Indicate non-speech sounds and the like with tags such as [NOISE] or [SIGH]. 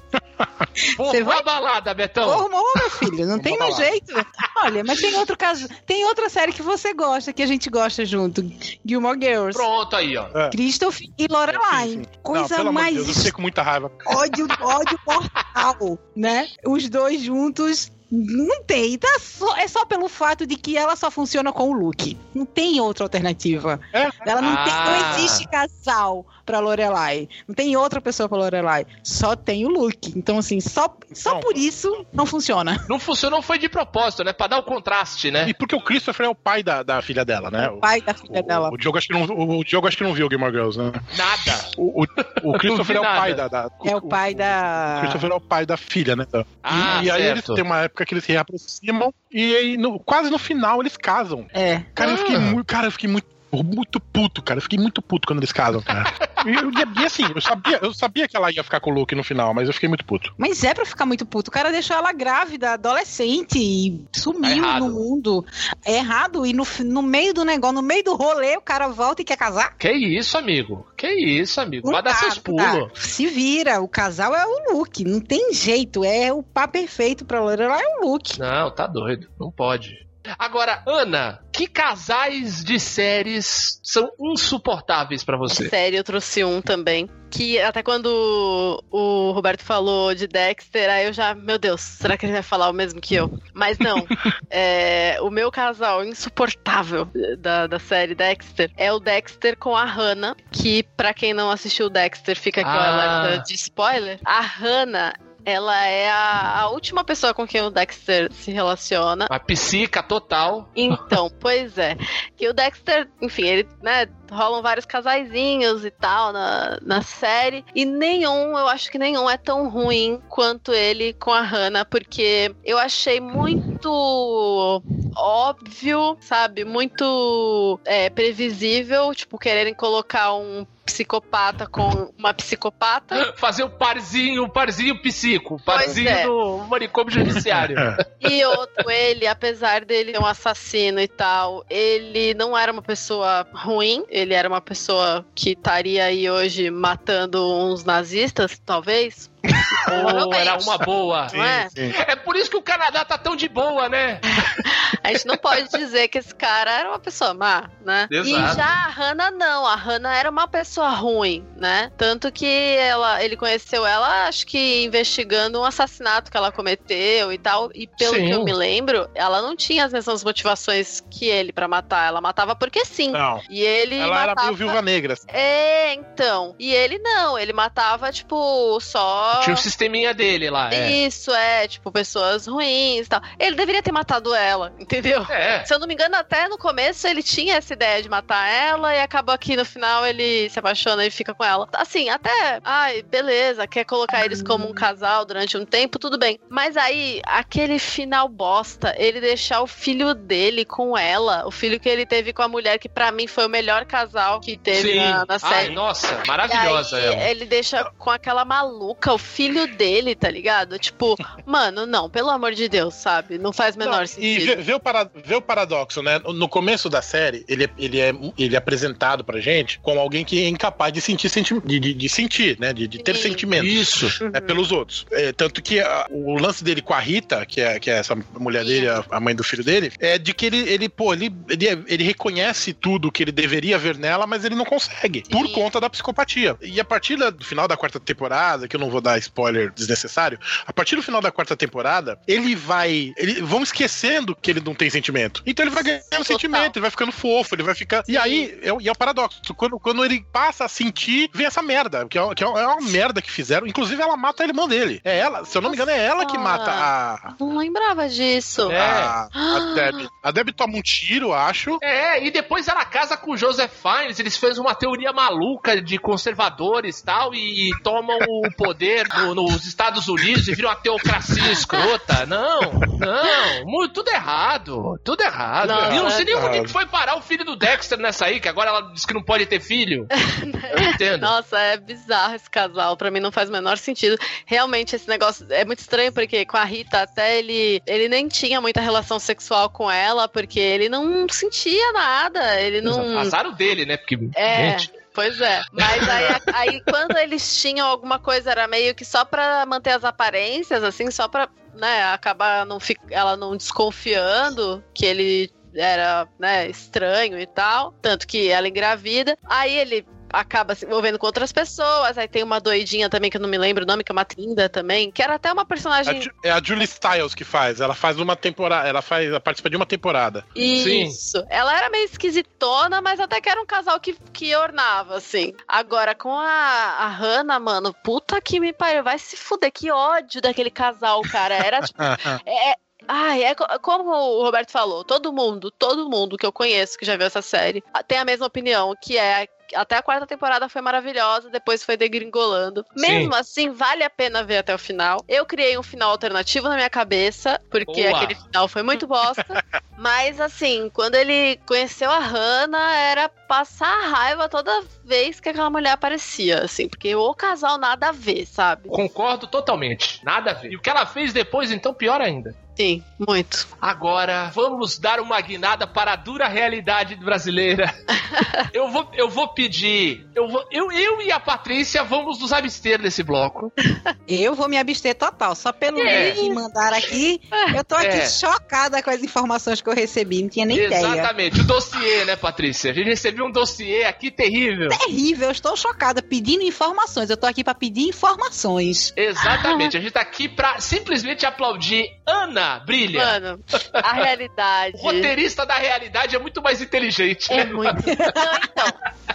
[LAUGHS] Você vai balada, Betão. Formou, meu filho, não tem mais jeito. Olha, mas tem outro caso, tem outra série que você gosta, que a gente gosta junto, Gilmore Girls. Pronto aí, ó. É. Christopher e Lorelai. Coisa não, mais Deus, eu fiquei com muita raiva. Ódio, ódio mortal, né? Os dois juntos não tem. Tá só, é só pelo fato de que ela só funciona com o Luke. Não tem outra alternativa. É? Ela não, ah. tem, não ah. existe casal pra Lorelai. Não tem outra pessoa pra Lorelai. Só tem o Luke. Então, assim, só, só por isso não funciona. Não funcionou, foi de propósito, né? Pra dar o contraste, né? E porque o Christopher é o pai da, da filha dela, né? O pai da filha o, dela. O Diogo, acho que não, o, Diogo acho que não viu Gilmore Girls, né? Nada. O, o, o [LAUGHS] Christopher é o pai da, da, É o pai da. O Christopher é o pai da filha, né? Ah, e, e aí eles têm uma época que eles se reaproximam e aí, no, quase no final eles casam. É. Cara, ah. eu fiquei ah. muito. Cara, eu fiquei muito muito puto, cara. Eu fiquei muito puto quando eles casam, cara. [LAUGHS] e, e, assim, eu sabia, eu sabia que ela ia ficar com o Luke no final, mas eu fiquei muito puto. Mas é pra ficar muito puto. O cara deixou ela grávida, adolescente, e sumiu é no mundo. É errado. E no, no meio do negócio, no meio do rolê, o cara volta e quer casar? Que isso, amigo? Que isso, amigo? Vai dar seus pulos. Se vira, o casal é o Luke. Não tem jeito. É o pá perfeito pra Lorelai é o Luke. Não, tá doido. Não pode. Agora, Ana, que casais de séries são insuportáveis para você? Série, eu trouxe um também que até quando o Roberto falou de Dexter, aí eu já, meu Deus, será que ele vai falar o mesmo que eu? Mas não. [LAUGHS] é, o meu casal insuportável da, da série Dexter é o Dexter com a Hannah, que para quem não assistiu Dexter, fica aqui ah. de spoiler. A Hannah ela é a, a, última pessoa com quem o Dexter se relaciona. A psica total. Então, [LAUGHS] pois é. Que o Dexter, enfim, ele, né, rolam vários casaizinhos e tal na, na série. E nenhum, eu acho que nenhum é tão ruim quanto ele com a Hannah, porque eu achei muito óbvio, sabe? Muito é, previsível, tipo, quererem colocar um psicopata com uma psicopata. [LAUGHS] Fazer o um parzinho, o um parzinho psico, o parzinho é. do manicômio judiciário. [LAUGHS] e outro, ele, apesar dele ser um assassino e tal, ele não era uma pessoa ruim, ele era uma pessoa que estaria aí hoje matando uns nazistas, talvez. Ou era uma boa. Sim, é? Sim. é por isso que o Canadá tá tão de boa, né? a gente não pode dizer que esse cara era uma pessoa má, né? Exato. E já a Hannah não, a Hannah era uma pessoa ruim, né? Tanto que ela, ele conheceu ela, acho que investigando um assassinato que ela cometeu e tal. E pelo sim. que eu me lembro, ela não tinha as mesmas motivações que ele para matar. Ela matava porque sim. Não. E ele ela matava... era meio viúva negra. É, então. E ele não, ele matava tipo só tinha um sisteminha dele lá. É. Isso, é, tipo, pessoas ruins e tal. Ele deveria ter matado ela, entendeu? É. Se eu não me engano, até no começo ele tinha essa ideia de matar ela e acabou aqui no final ele se apaixona e fica com ela. Assim, até, ai, beleza, quer colocar eles como um casal durante um tempo, tudo bem. Mas aí, aquele final bosta, ele deixar o filho dele com ela, o filho que ele teve com a mulher, que para mim foi o melhor casal que teve na, na, série. Ai, nossa, maravilhosa aí, ela. Ele deixa com aquela maluca, o filho dele, tá ligado? Tipo, mano, não, pelo amor de Deus, sabe? Não faz menor não, sentido. E vê, vê, o para, vê o paradoxo, né? No começo da série, ele, é, ele, é, ele é apresentado pra gente como alguém que é incapaz de sentir, senti de, de, de sentir, né? De, de ter Sim. sentimentos. Isso. Né, uhum. Pelos outros. É, tanto que a, o lance dele com a Rita, que é, que é essa mulher dele, a, a, mãe do filho dele, é de que ele, ele pô, ele, ele, ele reconhece tudo que ele deveria ver nela, mas ele não consegue. Sim. Por conta da psicopatia. E a partir do final da quarta temporada, que eu não vou dar spoiler desnecessário, a partir do final da quarta temporada, ele vai. Ele, vão esquecendo que ele não tem sentimento. Então ele vai ganhando Total. sentimento, ele vai ficando fofo, ele vai ficar. Sim. E aí, é, e é o paradoxo. Quando, quando ele passa a sentir, vem essa merda. Que é, que é uma merda que fizeram. Inclusive, ela mata a irmã dele. É ela, se eu não me engano, é ela que mata a. Não lembrava disso. É. A, a Deb. A Deb toma um tiro, acho. É, e depois ela casa com o Joseph Fiennes. Eles fez uma teoria maluca de conservadores tal, e tomam o poder no, nos Estados Unidos e viram uma teocracia escrota. Não, não, muito, tudo errado, tudo errado. Não, e não sei nem onde foi parar o filho do Dexter nessa aí, que agora ela diz que não pode ter filho. [LAUGHS] Eu entendo. Nossa, é bizarro esse casal, pra mim não faz o menor sentido. Realmente esse negócio é muito estranho, porque com a Rita até ele, ele nem tinha muita relação sexual com ela, porque ele não sentia nada, ele não... Azar o dele, né? Porque, é. gente... Pois é. Mas aí, aí quando eles tinham alguma coisa, era meio que só pra manter as aparências, assim, só pra, né, acabar não ela não desconfiando que ele era, né, estranho e tal. Tanto que ela engravida. Aí ele acaba se envolvendo com outras pessoas. Aí tem uma doidinha também, que eu não me lembro o nome, que é uma Trinda também, que era até uma personagem. É a Julie Styles que faz. Ela faz uma temporada. Ela faz. Ela participa de uma temporada. Isso. Sim. Ela era meio esquisitona, mas até que era um casal que, que ornava, assim. Agora, com a, a Hannah, mano, puta que me pariu. Vai se fuder. Que ódio daquele casal, cara. Era tipo. [LAUGHS] é, Ai, é como o Roberto falou, todo mundo, todo mundo que eu conheço que já viu essa série tem a mesma opinião, que é até a quarta temporada foi maravilhosa, depois foi degringolando. Mesmo Sim. assim, vale a pena ver até o final. Eu criei um final alternativo na minha cabeça, porque Boa. aquele final foi muito bosta. [LAUGHS] Mas assim, quando ele conheceu a Hannah, era passar raiva toda vez que aquela mulher aparecia, assim, porque o casal nada a ver, sabe? Concordo totalmente, nada a ver. E o que ela fez depois, então, pior ainda. Sim, muito. Agora, vamos dar uma guinada para a dura realidade brasileira. [LAUGHS] eu, vou, eu vou pedir. Eu, vou, eu, eu e a Patrícia vamos nos abster desse bloco. [LAUGHS] Eu vou me abster total. Só pelo É. link que mandaram aqui, eu tô aqui É. chocada com as informações que eu recebi. Não tinha nem ideia. Exatamente, o dossiê, né, Patrícia? A gente recebeu um dossiê aqui terrível. Terrível, eu estou chocada pedindo informações. Eu tô aqui pra pedir informações. Exatamente, a gente tá aqui pra simplesmente aplaudir Ana Brilha. Mano, a realidade. [LAUGHS] O roteirista da realidade é muito mais inteligente. É né? muito. Não, então.